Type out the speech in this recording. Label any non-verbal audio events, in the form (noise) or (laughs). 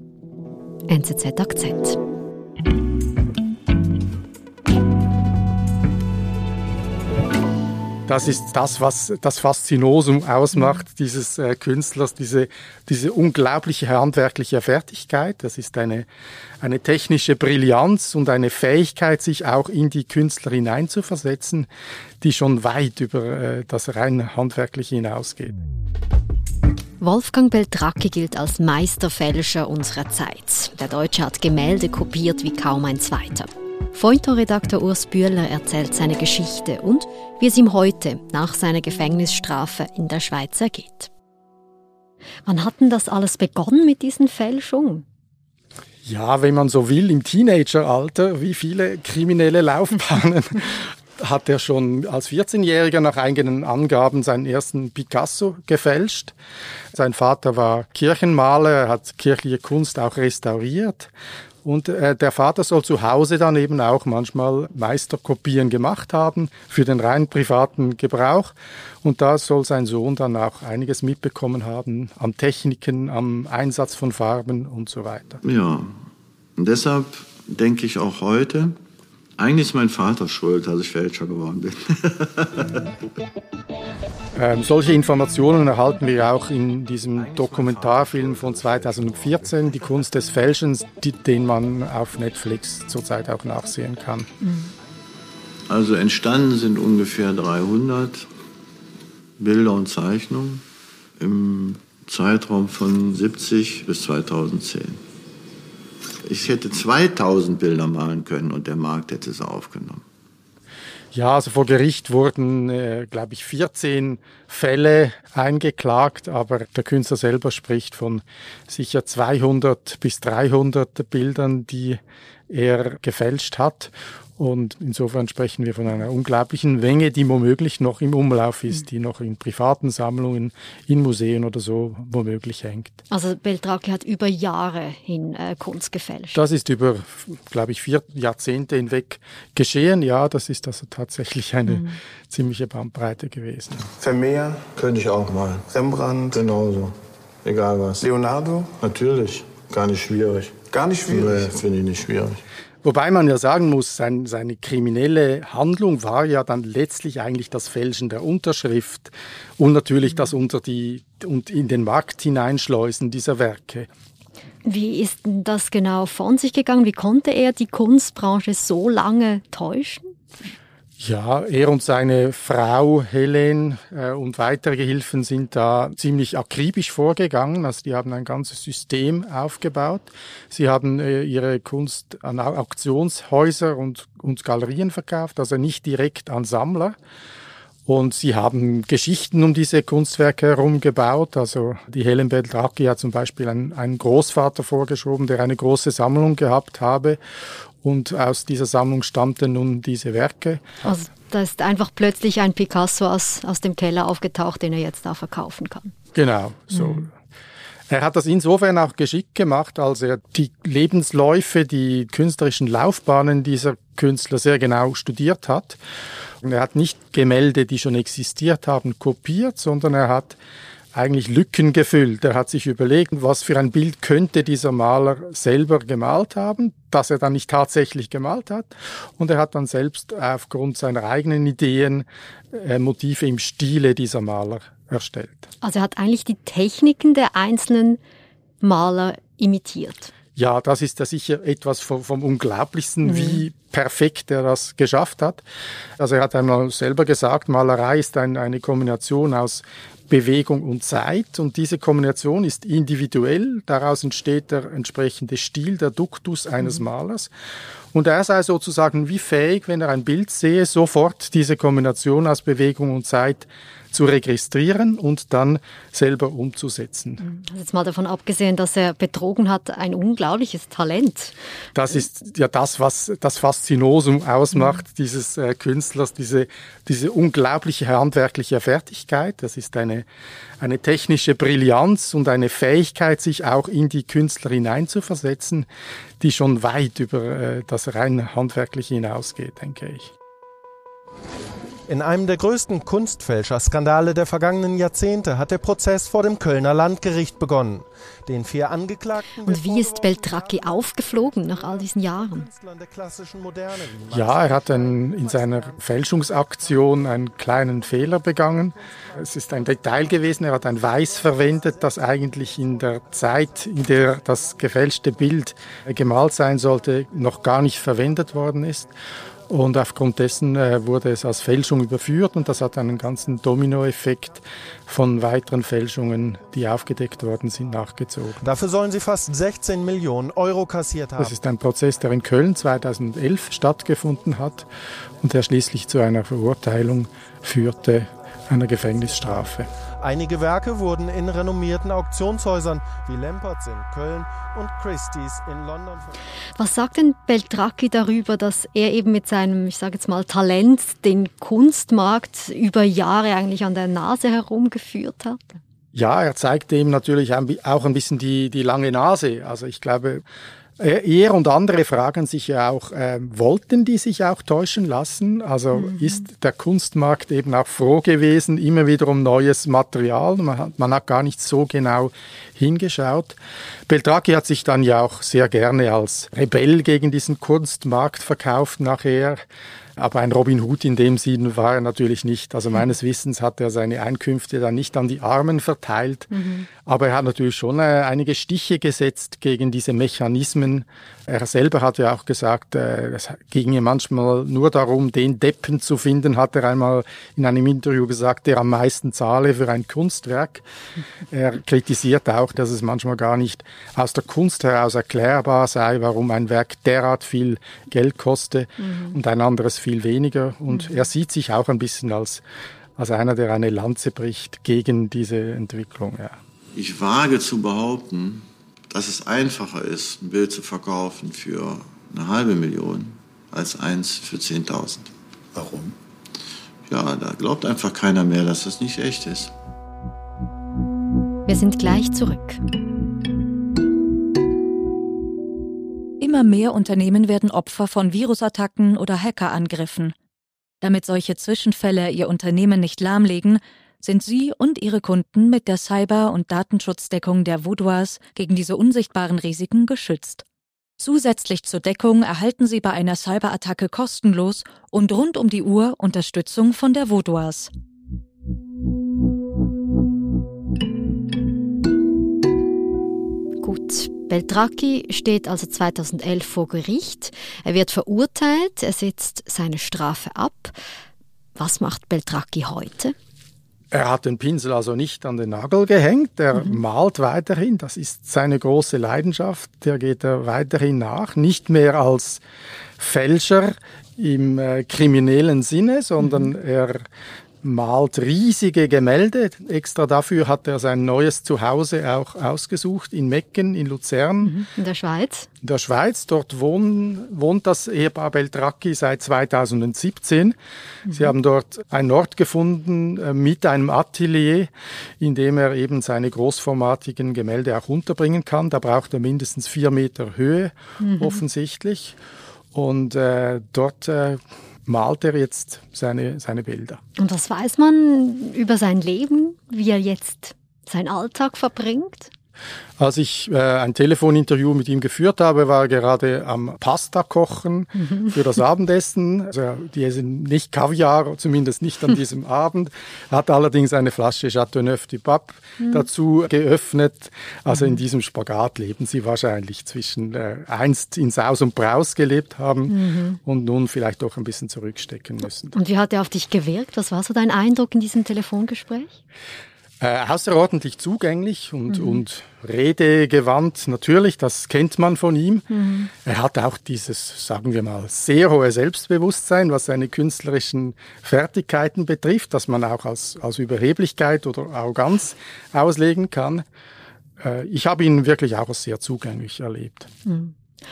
NZZ Akzent. Das ist das, was das Faszinosum ausmacht dieses äh, Künstlers, diese, diese unglaubliche handwerkliche Fertigkeit. Das ist eine, eine technische Brillanz und eine Fähigkeit, sich auch in die Künstler hineinzuversetzen, die schon weit über äh, das rein handwerkliche hinausgeht. Wolfgang Beltracchi gilt als Meisterfälscher unserer Zeit. Der Deutsche hat Gemälde kopiert wie kaum ein zweiter. Feuilleton-Redakteur Urs Bühler erzählt seine Geschichte und wie es ihm heute nach seiner Gefängnisstrafe in der Schweiz ergeht. Wann hat denn das alles begonnen mit diesen Fälschungen? Ja, wenn man so will, im Teenageralter, wie viele kriminelle Laufbahnen, (laughs) hat er schon als 14-Jähriger nach eigenen Angaben seinen ersten Picasso gefälscht. Sein Vater war Kirchenmaler, er hat kirchliche Kunst auch restauriert und äh, der Vater soll zu Hause dann eben auch manchmal Meisterkopien gemacht haben für den rein privaten Gebrauch. Und da soll sein Sohn dann auch einiges mitbekommen haben an Techniken, am Einsatz von Farben und so weiter. Ja, und deshalb denke ich auch heute, eigentlich ist mein Vater schuld, dass ich Fälscher geworden bin. (laughs) (laughs) ähm, solche Informationen erhalten wir auch in diesem Dokumentarfilm von 2014, Die Kunst des Fälschens, die, den man auf Netflix zurzeit auch nachsehen kann. Also entstanden sind ungefähr 300 Bilder und Zeichnungen im Zeitraum von 70 bis 2010. Ich hätte 2000 Bilder malen können und der Markt hätte es aufgenommen. Ja, also vor Gericht wurden, äh, glaube ich, 14 Fälle eingeklagt, aber der Künstler selber spricht von sicher 200 bis 300 Bildern, die er gefälscht hat. Und insofern sprechen wir von einer unglaublichen Menge, die womöglich noch im Umlauf ist, die noch in privaten Sammlungen, in Museen oder so womöglich hängt. Also Beltraki hat über Jahre hin äh, Kunst gefälscht. Das ist über, glaube ich, vier Jahrzehnte hinweg geschehen. Ja, das ist also tatsächlich eine mhm. ziemliche Bandbreite gewesen. Vermeer könnte ich auch mal. Rembrandt genauso. Egal was. Leonardo? Natürlich. Gar nicht schwierig. Gar nicht schwierig? Nee, finde ich nicht schwierig. Wobei man ja sagen muss, sein, seine kriminelle Handlung war ja dann letztlich eigentlich das Fälschen der Unterschrift und natürlich das unter die und in den Markt hineinschleusen dieser Werke. Wie ist das genau von sich gegangen? Wie konnte er die Kunstbranche so lange täuschen? Ja, er und seine Frau Helen äh, und weitere Gehilfen sind da ziemlich akribisch vorgegangen. Also die haben ein ganzes System aufgebaut. Sie haben äh, ihre Kunst an Auktionshäuser und, und Galerien verkauft, also nicht direkt an Sammler. Und sie haben Geschichten um diese Kunstwerke herum gebaut. Also die Helen Beltraki hat zum Beispiel einen, einen Großvater vorgeschoben, der eine große Sammlung gehabt habe. Und aus dieser Sammlung stammten nun diese Werke. Also da ist einfach plötzlich ein Picasso aus, aus dem Keller aufgetaucht, den er jetzt da verkaufen kann. Genau, so. Mhm. Er hat das insofern auch geschickt gemacht, als er die Lebensläufe, die künstlerischen Laufbahnen dieser Künstler sehr genau studiert hat. Und er hat nicht Gemälde, die schon existiert haben, kopiert, sondern er hat eigentlich Lücken gefüllt. Er hat sich überlegt, was für ein Bild könnte dieser Maler selber gemalt haben, das er dann nicht tatsächlich gemalt hat. Und er hat dann selbst aufgrund seiner eigenen Ideen äh, Motive im Stile dieser Maler erstellt. Also er hat eigentlich die Techniken der einzelnen Maler imitiert. Ja, das ist ja sicher etwas vom, vom Unglaublichsten, mhm. wie perfekt er das geschafft hat. Also er hat einmal selber gesagt, Malerei ist ein, eine Kombination aus Bewegung und Zeit und diese Kombination ist individuell. Daraus entsteht der entsprechende Stil, der Duktus eines mhm. Malers. Und er sei sozusagen wie fähig, wenn er ein Bild sehe, sofort diese Kombination aus Bewegung und Zeit zu registrieren und dann selber umzusetzen. Also jetzt mal davon abgesehen, dass er betrogen hat, ein unglaubliches Talent. Das ist ja das, was das Faszinosum ausmacht mhm. dieses äh, Künstlers, diese, diese unglaubliche handwerkliche Fertigkeit. Das ist eine, eine technische Brillanz und eine Fähigkeit, sich auch in die Künstler hineinzuversetzen, die schon weit über äh, das rein handwerkliche hinausgeht, denke ich. In einem der größten Kunstfälscherskandale der vergangenen Jahrzehnte hat der Prozess vor dem Kölner Landgericht begonnen. Den vier Angeklagten. Und wie ist Beltracchi aufgeflogen nach all diesen Jahren? Ja, er hat ein, in seiner Fälschungsaktion einen kleinen Fehler begangen. Es ist ein Detail gewesen. Er hat ein Weiß verwendet, das eigentlich in der Zeit, in der das gefälschte Bild gemalt sein sollte, noch gar nicht verwendet worden ist. Und aufgrund dessen äh, wurde es als Fälschung überführt und das hat einen ganzen Dominoeffekt von weiteren Fälschungen, die aufgedeckt worden sind, nachgezogen. Dafür sollen sie fast 16 Millionen Euro kassiert haben. Das ist ein Prozess, der in Köln 2011 stattgefunden hat und der schließlich zu einer Verurteilung führte, einer Gefängnisstrafe. Einige Werke wurden in renommierten Auktionshäusern wie Lamperts in Köln und Christie's in London. Was sagt denn Beltracchi darüber, dass er eben mit seinem, ich sage jetzt mal, Talent den Kunstmarkt über Jahre eigentlich an der Nase herumgeführt hat? Ja, er zeigt eben natürlich auch ein bisschen die, die lange Nase. Also ich glaube, äh, er und andere fragen sich ja auch, äh, wollten die sich auch täuschen lassen? Also mhm. ist der Kunstmarkt eben auch froh gewesen, immer wieder um neues Material? Man hat, man hat gar nicht so genau hingeschaut. Beltraki hat sich dann ja auch sehr gerne als Rebell gegen diesen Kunstmarkt verkauft nachher. Aber ein Robin Hood in dem Sinn war er natürlich nicht. Also meines Wissens hat er seine Einkünfte dann nicht an die Armen verteilt. Mhm. Aber er hat natürlich schon äh, einige Stiche gesetzt gegen diese Mechanismen. Er selber hat ja auch gesagt, äh, es ging ihm manchmal nur darum, den Deppen zu finden, hat er einmal in einem Interview gesagt, der am meisten zahle für ein Kunstwerk. Er kritisiert auch, dass es manchmal gar nicht aus der Kunst heraus erklärbar sei, warum ein Werk derart viel Geld koste mhm. und ein anderes viel weniger. Und mhm. er sieht sich auch ein bisschen als, als einer, der eine Lanze bricht gegen diese Entwicklung. Ja. Ich wage zu behaupten, dass es einfacher ist, ein Bild zu verkaufen für eine halbe Million als eins für 10.000. Warum? Ja, da glaubt einfach keiner mehr, dass das nicht echt ist. Wir sind gleich zurück. Immer mehr Unternehmen werden Opfer von Virusattacken oder Hackerangriffen. Damit solche Zwischenfälle ihr Unternehmen nicht lahmlegen, sind Sie und Ihre Kunden mit der Cyber- und Datenschutzdeckung der Vaudois gegen diese unsichtbaren Risiken geschützt. Zusätzlich zur Deckung erhalten Sie bei einer Cyberattacke kostenlos und rund um die Uhr Unterstützung von der Vaudois. Gut, Beltracchi steht also 2011 vor Gericht. Er wird verurteilt, er sitzt seine Strafe ab. Was macht Beltracchi heute? Er hat den Pinsel also nicht an den Nagel gehängt, er mhm. malt weiterhin, das ist seine große Leidenschaft, der geht er weiterhin nach, nicht mehr als Fälscher im äh, kriminellen Sinne, sondern mhm. er malt riesige Gemälde. Extra dafür hat er sein neues Zuhause auch ausgesucht in Mecken, in Luzern. Mhm. In der Schweiz? In der Schweiz. Dort wohnt, wohnt das Ehepaar Beltracchi seit 2017. Mhm. Sie haben dort einen Ort gefunden äh, mit einem Atelier, in dem er eben seine großformatigen Gemälde auch unterbringen kann. Da braucht er mindestens vier Meter Höhe, mhm. offensichtlich. Und äh, dort äh, malt er jetzt seine, seine Bilder. Und was weiß man über sein Leben, wie er jetzt seinen Alltag verbringt? Als ich äh, ein Telefoninterview mit ihm geführt habe, war er gerade am Pasta kochen mhm. für das Abendessen. Also die sind nicht Kaviar, zumindest nicht an (laughs) diesem Abend. Er hat allerdings eine Flasche Chateauneuf du Pape mhm. dazu geöffnet. Also in diesem Spagat leben sie wahrscheinlich zwischen äh, einst in Saus und Braus gelebt haben mhm. und nun vielleicht doch ein bisschen zurückstecken müssen. Und wie hat er auf dich gewirkt? Was war so dein Eindruck in diesem Telefongespräch? Äh, außerordentlich zugänglich und, mhm. und redegewandt, natürlich, das kennt man von ihm. Mhm. Er hat auch dieses, sagen wir mal, sehr hohe Selbstbewusstsein, was seine künstlerischen Fertigkeiten betrifft, dass man auch als, als Überheblichkeit oder Arroganz auslegen kann. Äh, ich habe ihn wirklich auch als sehr zugänglich erlebt. Mhm.